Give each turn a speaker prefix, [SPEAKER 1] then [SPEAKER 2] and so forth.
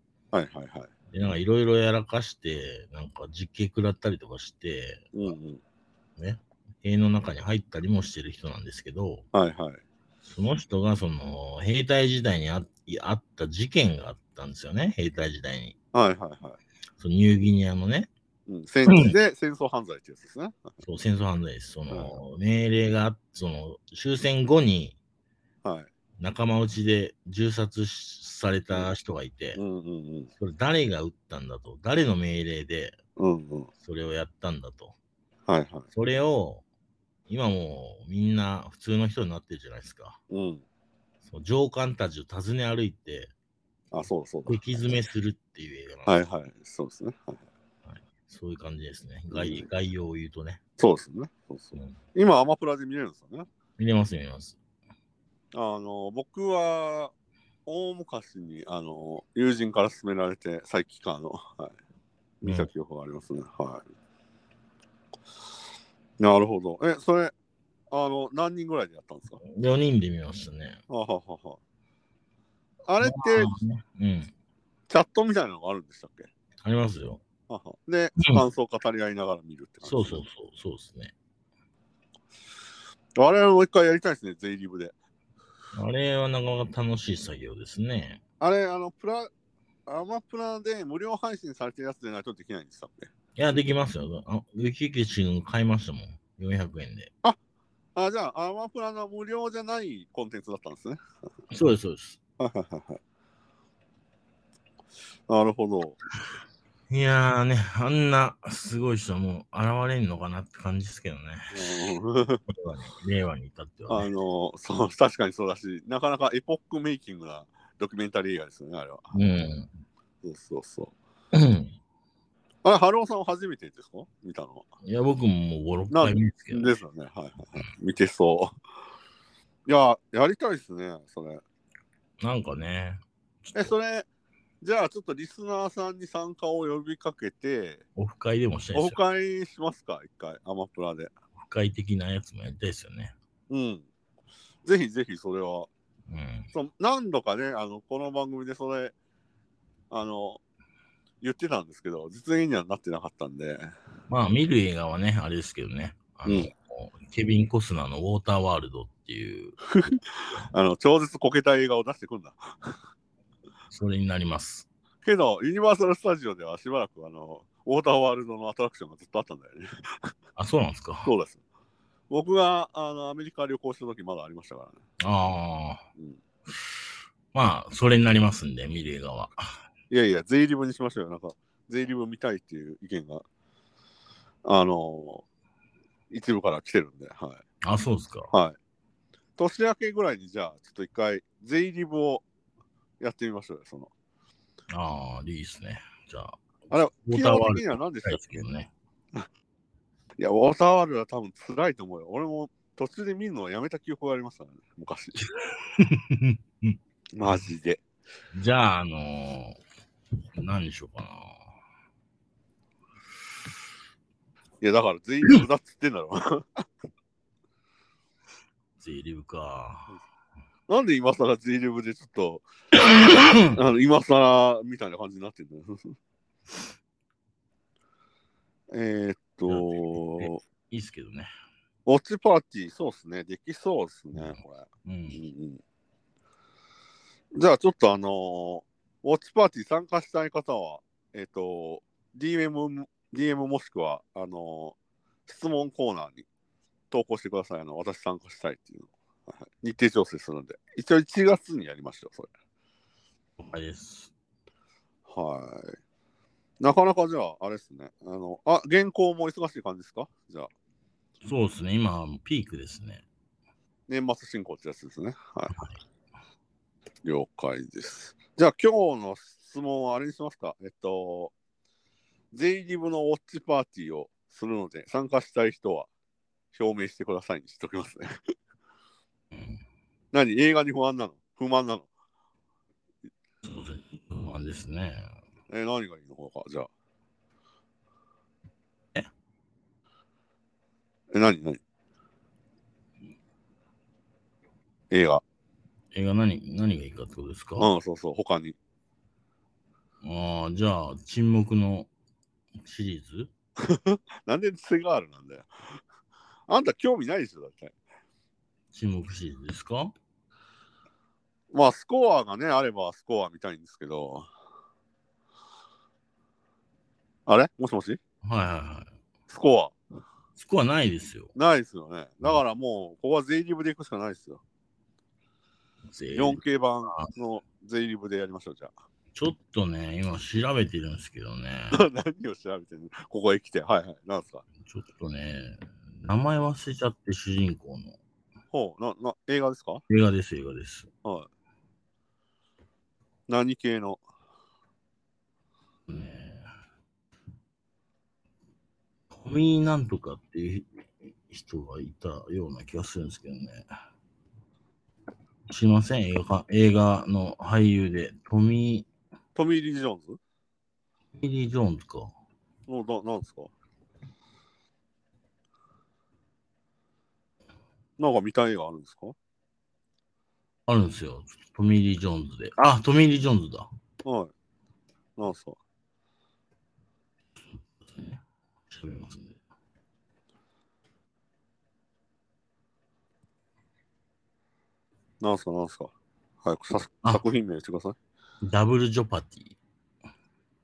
[SPEAKER 1] はいはいはい。
[SPEAKER 2] で、なんかいろいろやらかして、なんか実刑食らったりとかして、
[SPEAKER 1] うんうん。
[SPEAKER 2] ね、塀の中に入ったりもしてる人なんですけど、
[SPEAKER 1] はいはい。
[SPEAKER 2] その人がその兵隊時代にああった事件があったんですよね、兵隊時代に。
[SPEAKER 1] はいはいは
[SPEAKER 2] そのニューギニアのね、
[SPEAKER 1] い。うん、戦時で戦争犯罪ってやつですね。
[SPEAKER 2] そう戦争犯罪です。その命令があっ、その終戦後に
[SPEAKER 1] は
[SPEAKER 2] 仲間内で銃殺しされた人がいて
[SPEAKER 1] い。う、んうん
[SPEAKER 2] それ誰が撃ったんだと、誰の命令で
[SPEAKER 1] うん。うんうん。
[SPEAKER 2] それをやったんだと。
[SPEAKER 1] はいはい。
[SPEAKER 2] それを、今もうみんな普通の人になってるじゃないですか。
[SPEAKER 1] うん。
[SPEAKER 2] その上官たちを訪ね歩いて、
[SPEAKER 1] あ、そうそうだ。
[SPEAKER 2] 敵詰めするっていう映画
[SPEAKER 1] は
[SPEAKER 2] なん
[SPEAKER 1] い
[SPEAKER 2] です、
[SPEAKER 1] はい。そうですね。はい、
[SPEAKER 2] そういう感じですね。
[SPEAKER 1] う
[SPEAKER 2] 概
[SPEAKER 1] ん
[SPEAKER 2] 概要を言うとね。
[SPEAKER 1] そうですね。そうそう
[SPEAKER 2] うん
[SPEAKER 1] 今、アマプラで見れるんですよね。
[SPEAKER 2] 見れます、見れます。
[SPEAKER 1] あの、僕は、大昔に、あの、友人から勧められて、再帰化の、はい、見た記憶がありますね。はい。なるほど。え、それ、あの、何人ぐらいでやったんですか
[SPEAKER 2] 4人で見ましたね。
[SPEAKER 1] あははは。あれって、
[SPEAKER 2] うん。
[SPEAKER 1] チャットみたいなのがあるんでしたっけ
[SPEAKER 2] ありますよ。
[SPEAKER 1] ははで
[SPEAKER 2] う、ん
[SPEAKER 1] 感想を語り合いながら見るって感じ。
[SPEAKER 2] そうそうそう、そうですね。
[SPEAKER 1] 我々もう一回やりたいですね、ゼイリブで。
[SPEAKER 2] あれはなかなか楽しい作業ですね。
[SPEAKER 1] あれ、あの、プラ、アマプラで無料配信されてるやつでないとできないんでしたっけ
[SPEAKER 2] いや、できますよ。あウィキキシング買いましたもん。400円で。
[SPEAKER 1] あ、じゃあ、アマプラの無料じゃないコンテンツだったんですね。
[SPEAKER 2] そうです、そうです。
[SPEAKER 1] はいはいはいはい。なるほど。
[SPEAKER 2] いやーね、あんなすごい人はもう現れんのかなって感じですけどね。
[SPEAKER 1] うん
[SPEAKER 2] 令和に令和に至っては
[SPEAKER 1] あ
[SPEAKER 2] ね。
[SPEAKER 1] の、そう、確かにそうだし、なかなかエポックメイキングなドキュメンタリー映画ですよね、あれは。
[SPEAKER 2] うん。
[SPEAKER 1] そうそうそう。
[SPEAKER 2] うん
[SPEAKER 1] あれ、ハローさんは初めてですか見たのは。
[SPEAKER 2] いや、僕ももう5、6回目ですけどね、
[SPEAKER 1] ですよね。はいはいはい。見てそう。いや、やりたいですね、それ。
[SPEAKER 2] なんかね、
[SPEAKER 1] え、それ、じゃあちょっとリスナーさんに参加を呼びかけて、
[SPEAKER 2] オフ会でもしたいで
[SPEAKER 1] オ
[SPEAKER 2] す
[SPEAKER 1] フ
[SPEAKER 2] よ。
[SPEAKER 1] 会しますか、一回、アマプラで。
[SPEAKER 2] オフ会的なやつもやりたいですよね。
[SPEAKER 1] うん。ぜひぜひ、それは。
[SPEAKER 2] うん。
[SPEAKER 1] そう何度かね、あの、この番組でそれ、あの、言ってたんですけど、実現にはなってなかったんで。
[SPEAKER 2] まあ、見る映画はね、あれですけどね。あの
[SPEAKER 1] うん
[SPEAKER 2] ケビン・コスナーのウォーターワールドっていう、
[SPEAKER 1] あの、超絶こけた映画を出してくんだ。
[SPEAKER 2] それになります。
[SPEAKER 1] けど、ユニバーサル・スタジオではしばらく、あの、ウォーターワールドのアトラクションがずっとあったんだよね。
[SPEAKER 2] あ、そうなんですか。
[SPEAKER 1] そうです。僕があのアメリカ旅行した時まだありましたからね。
[SPEAKER 2] ああ。
[SPEAKER 1] うん
[SPEAKER 2] まあ、それになりますんで、見る映画は。
[SPEAKER 1] いやいや、税理部にしましょうよ。なんか、税理部見たいっていう意見が、あの一部から来てるんで、はい。
[SPEAKER 2] あ、そうですか。
[SPEAKER 1] はい。年明けぐらいに、じゃあ、ちょっと一回、税理部をやってみましょうよ。その、
[SPEAKER 2] ああ、いいですね。じゃあ、
[SPEAKER 1] あれ、
[SPEAKER 2] ウォ
[SPEAKER 1] 機
[SPEAKER 2] ーター
[SPEAKER 1] 能
[SPEAKER 2] ワ
[SPEAKER 1] 的
[SPEAKER 2] ール
[SPEAKER 1] に
[SPEAKER 2] ド
[SPEAKER 1] は何でし
[SPEAKER 2] したい
[SPEAKER 1] たっ
[SPEAKER 2] です
[SPEAKER 1] け
[SPEAKER 2] けどね。
[SPEAKER 1] いや、ウォーターワールドは多分辛いと思うよ。俺も途中で見るのをやめた記憶がありますからね、 昔。マジで。
[SPEAKER 2] じゃあ、あのー、何にしようかな。
[SPEAKER 1] いや、だから全員無駄っつってんだろ。
[SPEAKER 2] ゼリブか。
[SPEAKER 1] なんで今更全力でちょっと、あの今更みたいな感じになってんだよ。 えーっと、
[SPEAKER 2] いいっすけどね。
[SPEAKER 1] ウォッチパーティー、そうっすね。できそうっすね、これ。
[SPEAKER 2] う
[SPEAKER 1] うん
[SPEAKER 2] ん。
[SPEAKER 1] うんじゃあちょっとあのーウォッチパーティー参加したい方は、えーっと、DM、DM もしくは、あのー質問コーナーに投稿してください。あの、私参加したいっていうの。はい日程調整するんで。一応1月にやりましょう、それ。
[SPEAKER 2] 了解です。
[SPEAKER 1] はい。なかなかじゃあ、あれですね。あの、あ、原稿も忙しい感じですかじゃあ、
[SPEAKER 2] そうですね。今、ピークですね。
[SPEAKER 1] 年末進行ってやつですね。はい。了解です。じゃあ、今日の質問はあれにしますかえっと、全リブのウォッチパーティーをするので、参加したい人は表明してくださいにしときますね。
[SPEAKER 2] うん
[SPEAKER 1] 何映画に不安なの不満なの
[SPEAKER 2] そうで不安ですね。
[SPEAKER 1] え、何がいいのかじゃあ。
[SPEAKER 2] え
[SPEAKER 1] え、何何映画。
[SPEAKER 2] 映画何何がいいかってことですか、あ
[SPEAKER 1] うん、そうそう、他に。
[SPEAKER 2] あーじゃあ、沈黙のシリーズ
[SPEAKER 1] なんでセガールなんだよ。あんた興味ないでしょ、だって。
[SPEAKER 2] 沈黙シリーズですか
[SPEAKER 1] まあ、スコアがね、あればスコア見たいんですけど。あれもしもし
[SPEAKER 2] はいはいはい。
[SPEAKER 1] スコ
[SPEAKER 2] スコアないですよ。
[SPEAKER 1] アないですよね。だからもう、ここは税リブで行くしかないですよ。
[SPEAKER 2] ぜ
[SPEAKER 1] 4K 版の税リブでやりましょう、じゃあ。
[SPEAKER 2] ちょっとね、今調べてるんですけどね。
[SPEAKER 1] 何を調べてるのここへ来て。はいはい。なんですか
[SPEAKER 2] ちょっとね、名前忘れちゃって、主人公の。
[SPEAKER 1] ほう、な、な、映画ですか
[SPEAKER 2] 映画です、映画です。
[SPEAKER 1] 何系の
[SPEAKER 2] ねトミーなんとかっていう人がいたような気がするんですけどね。すいません、映画か映画の俳優で、トミ
[SPEAKER 1] トミー・リー・ジョーンズ
[SPEAKER 2] ー・トミーリー・ジョーンズか。
[SPEAKER 1] のななんですかなんか見たい映画あるんですか
[SPEAKER 2] あるんですよ。トミー・リー・ジョーンズで。あ、トミー・リー・ジョーンズだ。
[SPEAKER 1] はい。なんですか
[SPEAKER 2] 調べますね。
[SPEAKER 1] なんすかなんすか早くさ
[SPEAKER 2] あ
[SPEAKER 1] 作品名してください。
[SPEAKER 2] ダブル・ジョパティ。